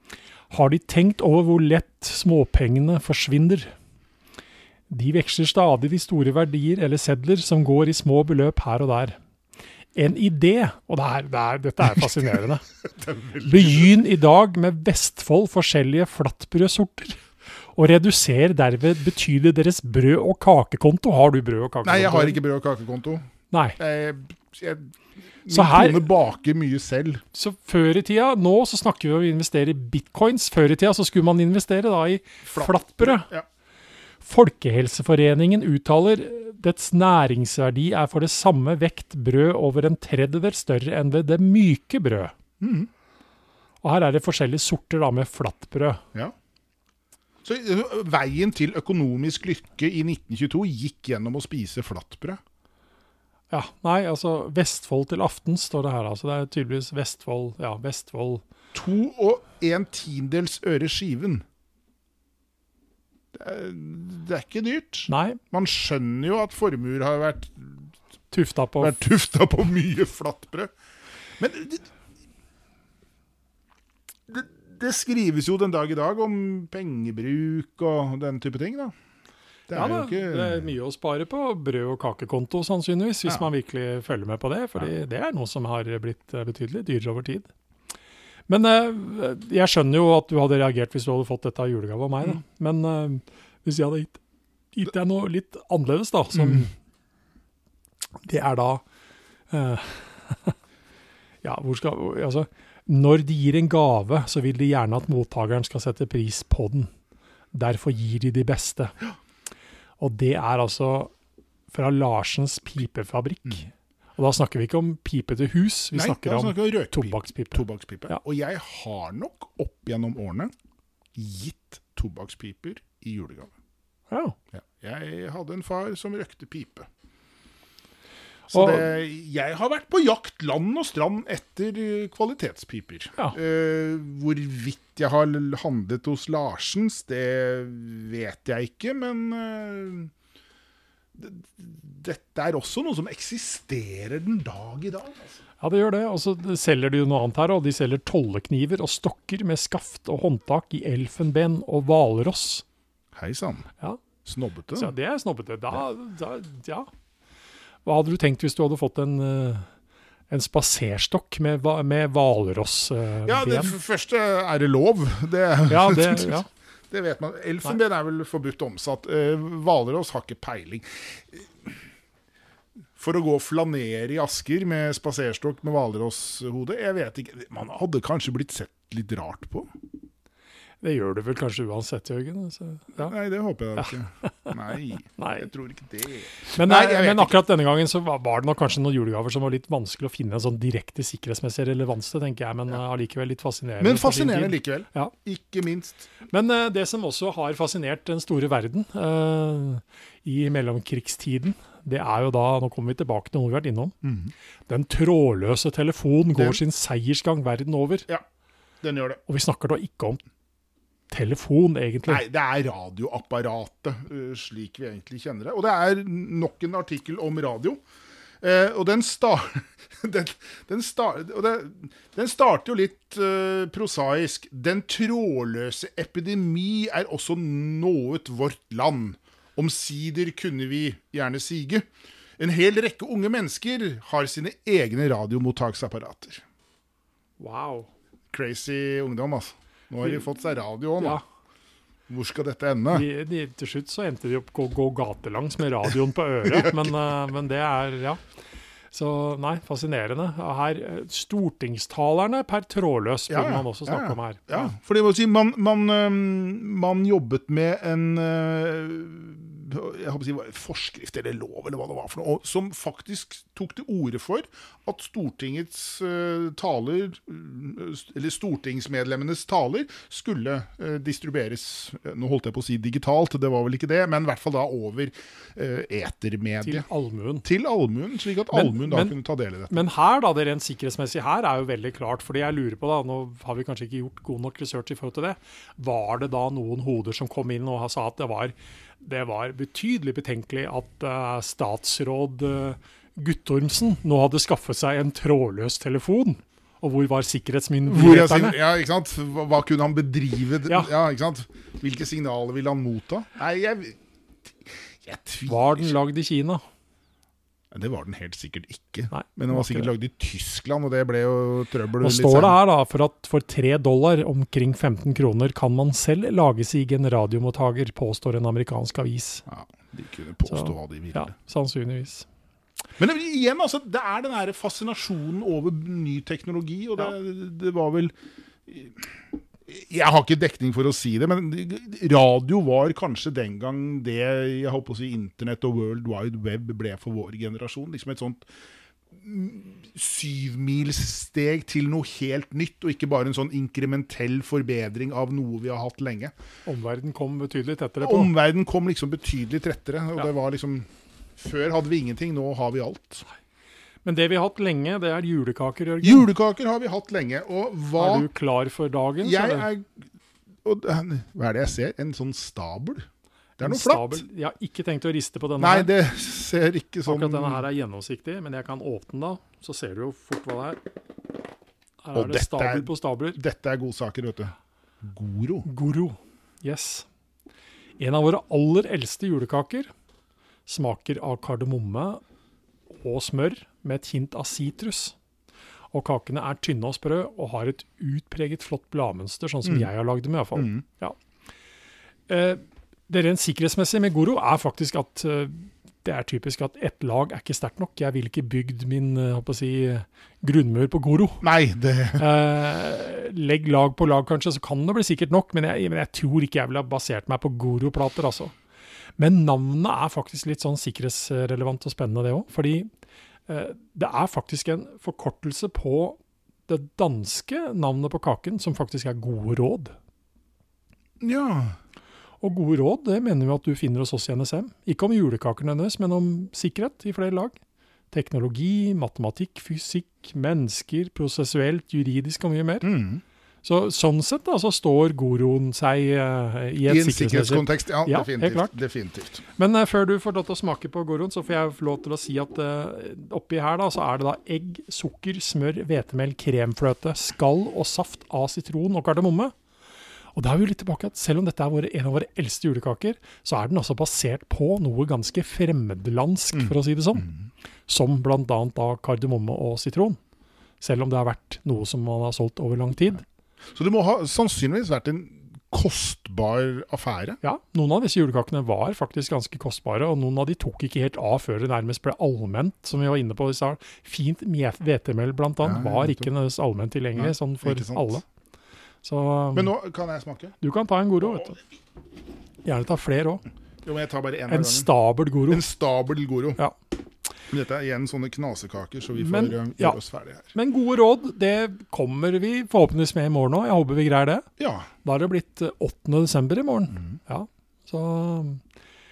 Har de tenkt over hvor lett småpengene forsvinner? De veksler stadig de store verdier eller sedler som går i små beløp her og der. En idé, og det er, det er, dette er fascinerende. Begynn i dag med Vestfold forskjellige flatbrødsorter. Og reduserer derved betydelig deres brød- og kakekonto. Har du brød- og kakekonto? Nei, jeg har ikke brød- og kakekonto. Nei. Jeg, jeg, min Så her- kone baker mye selv. Så før i tida, nå så snakker vi om å investere i bitcoins. Før i tida så skulle man investere da i flatbrød. Ja. Folkehelseforeningen uttaler dets næringsverdi er for det samme vekt brød over en tredjedel større enn ved det myke brød. Mhm. Og her er det forskjellige sorter da med flatbrød. Ja. Så eh, veien til økonomisk lykke i 1922 gikk gjennom å spise flatbrød. Ja, nei, altså Vestfold til aften står det her, altså. Det er tydeligvis Vestfold, ja, Vestfold. To og en tiendedels øre skiven. Det er, det er ikke dyrt. Nei, Man skjønner jo at formuer har vært, tufta på vært tufta på mye flatbrød. Men det, det, det skrives jo den dag i dag om pengebruk og den type ting, da. Det Ja er da, ikke det er mye å spare på brød- og kakekonto, sannsynligvis, hvis Ja. man virkelig følger med på det. fordi det er noe som har blitt eh, betydelig dyrere over tid. Men eh, jeg skjønner jo at du hadde reagert hvis du hadde fått dette av julegave av meg. Da. Mm. Men eh, hvis jeg hadde gitt, gitt deg noe litt annerledes, da, som Mm. det er da eh, Ja, hvor skal Altså, når de gir en gave, så vil de gjerne at mottakeren skal sette pris på den. Derfor gir de de beste. Og det er altså fra Larsens pipefabrikk. Og da snakker vi ikke om pipe til hus, vi Nei, snakker om snakker tobakkspipe. Tobakkspipe. Ja. Og jeg har nok opp gjennom årene gitt tobakkspiper i julegave. Ja. Ja. Jeg hadde en far som røkte pipe. Så det, jeg har vært på jakt land og strand etter eh, kvalitetspiper. Ja. Eh, hvorvidt jeg har handlet hos Larsens, det vet jeg ikke, men eh, dette er også noe som eksisterer den dag i dag. Altså. Ja, det gjør det. Og så selger de jo noe annet her, og de selger tollekniver og stokker med skaft og håndtak i elfenben og hvalross. Hei sann. Ja, Snobbete. så det er snobbete. Da, da, ja. Hva hadde du tenkt hvis du hadde fått en, eh, en spaserstokk med, med hvalrossben? Ja, det første er det lov. Det, ja, det, ja. det vet man. Elfenben er vel forbudt omsatt. Eh, Hvalross har ikke peiling. For å gå og flanere i Asker med spaserstokk med hvalrosshode, jeg vet ikke. Man hadde kanskje blitt sett litt rart på. Det gjør du vel kanskje uansett, Jørgen. Så, ja. Nei, det håper jeg da ikke. Nei, Nei. jeg tror ikke det. Men, Nei, eh, men akkurat denne gangen så var det nok kanskje noen julegaver som var litt vanskelig å finne en sånn direkte sikkerhetsmessig relevans til, tenker jeg. Men allikevel allikevel litt fascinerende. Men fascinerende likevel. Ja. Ikke minst. Men uh, det som også har fascinert den store verden uh, i mellomkrigstiden, det er jo da Nå kommer vi tilbake til noe vi har vært innom. Den trådløse telefonen går Den- sin seiersgang verden over. Ja, den gjør det. Og vi snakker da ikke om telefon, egentlig. Nei, det er radioapparatet, eh, slik vi egentlig kjenner det. Og det er nok en artikkel om radio. Eh, og den, star den, den, star og det, den starter jo litt eh, prosaisk. Den trådløse epidemi er også nået vårt land. Omsider kunne vi gjerne sige. En hel rekke unge mennesker har sine egne radiomottaksapparater. Wow. Crazy ungdom, altså. Nå har de fått seg radio òg, nå. Ja, Hvor skal dette ende? de, de, til slutt så endte de opp å gå gatelangs med radioen på øret, men, eh, men det er Ja. Så nei, fascinerende. Her, eh, Stortingstalerne per trådløs burde Ja, man også snakke Ja, ja. om her. Ja, for det må si, man, man, man jobbet med en jeg håper å si, forskrift eller lov eller hva det var for noe, og som faktisk tok til orde for at Stortingets øh, taler, øh, eller stortingsmedlemmenes taler, skulle øh, distribueres Nå holdt jeg på å si digitalt, det var vel ikke det, men i hvert fall da over etermediet. Til allmuen. Til allmuen, slik at allmuen da men- kunne ta del i dette. Men her, da, det rent sikkerhetsmessig her, er jo veldig klart. fordi jeg lurer på, da, nå har vi kanskje ikke gjort god nok research i forhold til det. Var det da noen hoder som kom inn og sa at det var, det var betydelig betenkelig at eh, statsråd uh, Guttormsen nå hadde skaffet seg en trådløs telefon? Og hvor var sikkerhetsmyndighetene? ja, ikke sant? Hva, hva kunne han bedrive? Ja. Ja. ikke sant? Hvilke signaler ville han motta? Nei, jeg, jeg tviler Var den lagd i Kina? Det var den helt sikkert ikke. Nei, Men den var var sikkert ikke lagd i Tyskland, og det ble jo trøbbel. Og står det her da, for at for tre dollar, omkring 15 kroner, kan man selv lage seg en radiomottaker, påstår en amerikansk avis. Ja, De kunne påstå Så, hva de ville. Ja, sannsynligvis. Men igjen, altså, det er den der fascinasjonen over ny teknologi, og det, det var vel Jeg har ikke dekning for å si det, men radio var kanskje den gang det jeg håper å si, internett og World Wide Web ble for vår generasjon. Liksom et sånt syvmilssteg til noe helt nytt, og ikke bare en sånn inkrementell forbedring av noe vi har hatt lenge. Omverden kom betydelig tettere på. Omverdenen kom liksom betydelig trettere, og Ja. det var liksom Før hadde vi ingenting, nå har vi alt. Men det vi har hatt lenge, det er julekaker, Jørgen. Julekaker har vi hatt lenge, og hva Er du klar for dagen? Jeg er og, Hva er det jeg ser? En sånn stabel? Det er noe flatt. Jeg har ikke tenkt å riste på denne Nei, det ser ikke sånn Akkurat denne her er gjennomsiktig, men jeg kan åpne den da, så ser du jo fort hva det er. Her Og er det stabel er- på stabler. Dette er godsaker, vet du. Goro. Goro. Yes. En av våre aller eldste julekaker smaker av kardemomme og smør med et hint av sitrus. Og kakene er tynne og sprø og har et utpreget flott bladmønster, sånn som Mm. jeg har lagd dem i hvert fall. Mm. Ja. Eh, det rent sikkerhetsmessige med Goro er faktisk at eh, det er typisk at ett lag er ikke sterkt nok. Jeg ville ikke bygd min eh, si, grunnmur på Goro. Nei, det Eh, legg lag på lag, kanskje, så kan det bli sikkert nok, men jeg, men jeg tror ikke jeg ville basert meg på Goro-plater, altså. Men navnet er faktisk litt sånn sikkerhetsrelevant og spennende, det òg. Fordi eh, det er faktisk en forkortelse på det danske navnet på kaken, som faktisk er Gode råd. Ja. Og gode råd det mener vi at du finner hos oss i NSM. Ikke om julekaker nødvendigvis, men om sikkerhet i flere lag. Teknologi, matematikk, fysikk, mennesker, prosessuelt, juridisk og mye mer. Mm. Så Sånn sett da, så står Goroen seg uh, i I en sikkerhetskontekst. Ja, Ja, definitivt. definitivt. Men uh, før du får lov til å smake på Goroen, så får jeg lov til å si at uh, oppi her da, så er det da egg, sukker, smør, hvetemel, kremfløte, skall og saft av sitron og kardemomme. Og da er vi jo litt tilbake at selv om dette er våre, en av våre eldste julekaker, så er den altså basert på noe ganske fremmedlandsk, for å si det sånn. Som bl.a. kardemomme og sitron. Selv om det har vært noe som man har solgt over lang tid. Så det må ha sannsynligvis vært en kostbar affære. Ja, noen av disse julekakene var faktisk ganske kostbare, og noen av de tok ikke helt av før det nærmest ble allment, som vi var inne på i stad. Fint hvetemel annet Ja, var ikke nødvendigvis allment tilgjengelig sånn for alle. Så Men nå kan jeg smake. du kan ta en Goro, vet du. Gjerne ta flere òg. Av En stabel Goro. En stabel Goro. Ja. Men Dette er igjen sånne knasekaker, så vi får Men, eh, gjøre ja. oss ferdig her. Men gode råd, det kommer vi forhåpentligvis med i morgen òg. Jeg håper vi greier det. Ja. Da er det blitt eh, 8. desember i morgen. Mm. Ja, så